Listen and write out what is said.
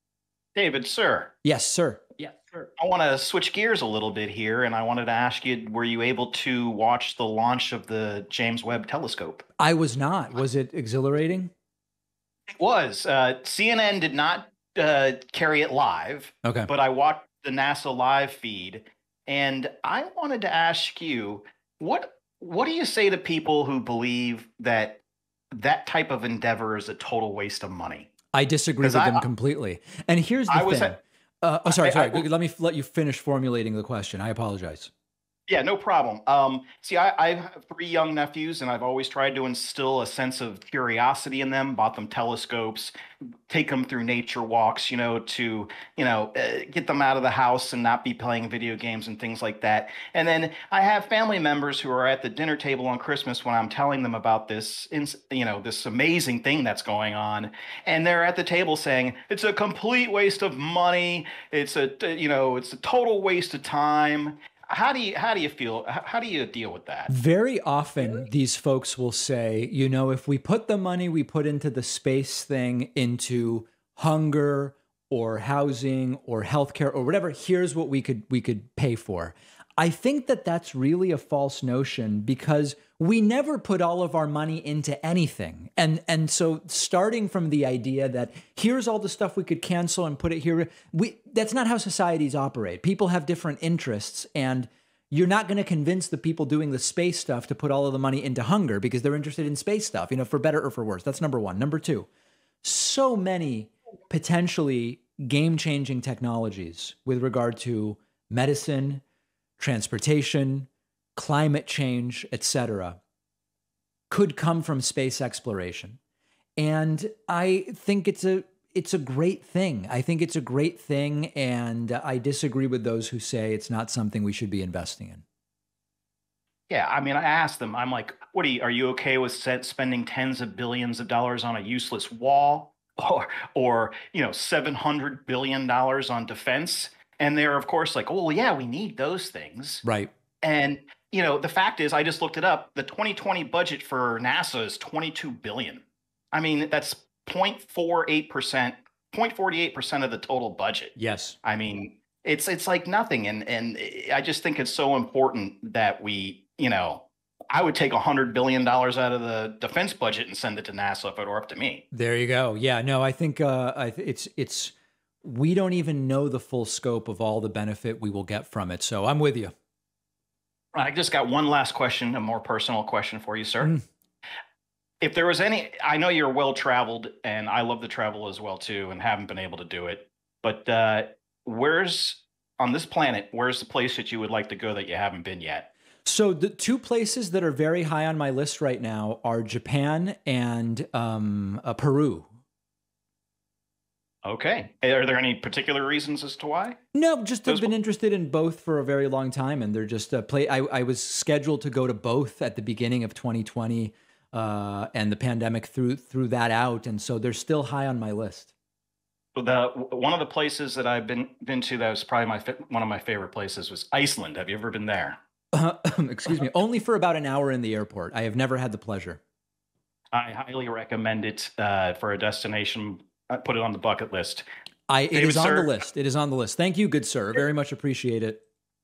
David, sir. Yes, sir. Yes, sir. I want to switch gears a little bit here, and I wanted to ask you: Were you able to watch the launch of the James Webb Telescope? I was not. Was it exhilarating? It was. Uh, CNN did not uh, carry it live. Okay. But I watched the NASA live feed, and I wanted to ask you what what do you say to people who believe that that type of endeavor is a total waste of money? I disagree with I, them completely. And here's the I thing. Was, uh, oh, sorry, sorry. I, let me let you finish formulating the question. I apologize. Yeah, no problem. Um, see, I, I have three young nephews, and I've always tried to instill a sense of curiosity in them. Bought them telescopes, take them through nature walks, you know, to you know uh, get them out of the house and not be playing video games and things like that. And then I have family members who are at the dinner table on Christmas when I'm telling them about this, you know, this amazing thing that's going on, and they're at the table saying it's a complete waste of money. It's a you know, it's a total waste of time how do you how do you feel how do you deal with that? Very often these folks will say you know if we put the money we put into the space thing into hunger or housing or healthcare or whatever here's what we could we could pay for i think that that's really a false notion because we never put all of our money into anything. And and so starting from the idea that here's all the stuff we could cancel and put it here we that's not how societies operate. People have different interests and you're not going to convince the people doing the space stuff to put all of the money into hunger because they're interested in space stuff you know for better or for worse. That's number 1 number 2 so many potentially game-changing technologies with regard to medicine transportation climate change, etc., could come from space exploration. And I think it's a it's a great thing. I think it's a great thing and I disagree with those who say it's not something we should be investing in. Yeah, I mean, I asked them. I'm like, "What are you? Are you okay with spending tens of billions of dollars on a useless wall, or, or you know, seven hundred billion dollars on defense?" And they're of course like, "Oh, well, yeah, we need those things." Right. And you know, the fact is, I just looked it up. The 2020 budget for NASA is 22 billion. I mean, that's 0.48 percent, 0.48 percent of the total budget. Yes. I mean, it's it's like nothing, and and I just think it's so important that we, you know, I would take a hundred billion dollars out of the defense budget and send it to NASA if it were up to me. There you go. Yeah. No, I think uh, I th- it's it's we don't even know the full scope of all the benefit we will get from it. So I'm with you. I just got one last question, a more personal question for you, sir. Mm. If there was any, I know you're well traveled, and I love to travel as well too, and haven't been able to do it. But uh, where's on this planet? Where's the place that you would like to go that you haven't been yet? So the two places that are very high on my list right now are Japan and um, uh, Peru. Okay. Are there any particular reasons as to why? No, just Those have been interested in both for a very long time, and they're just uh, play. I, I was scheduled to go to both at the beginning of 2020, uh, and the pandemic threw threw that out, and so they're still high on my list. The one of the places that I've been been to that was probably my one of my favorite places was Iceland. Have you ever been there? Uh, excuse me. Only for about an hour in the airport. I have never had the pleasure. I highly recommend it uh, for a destination put it on the bucket list. I, it David, is on sir. the list. It is on the list. Thank you, good sir. Very much appreciate it.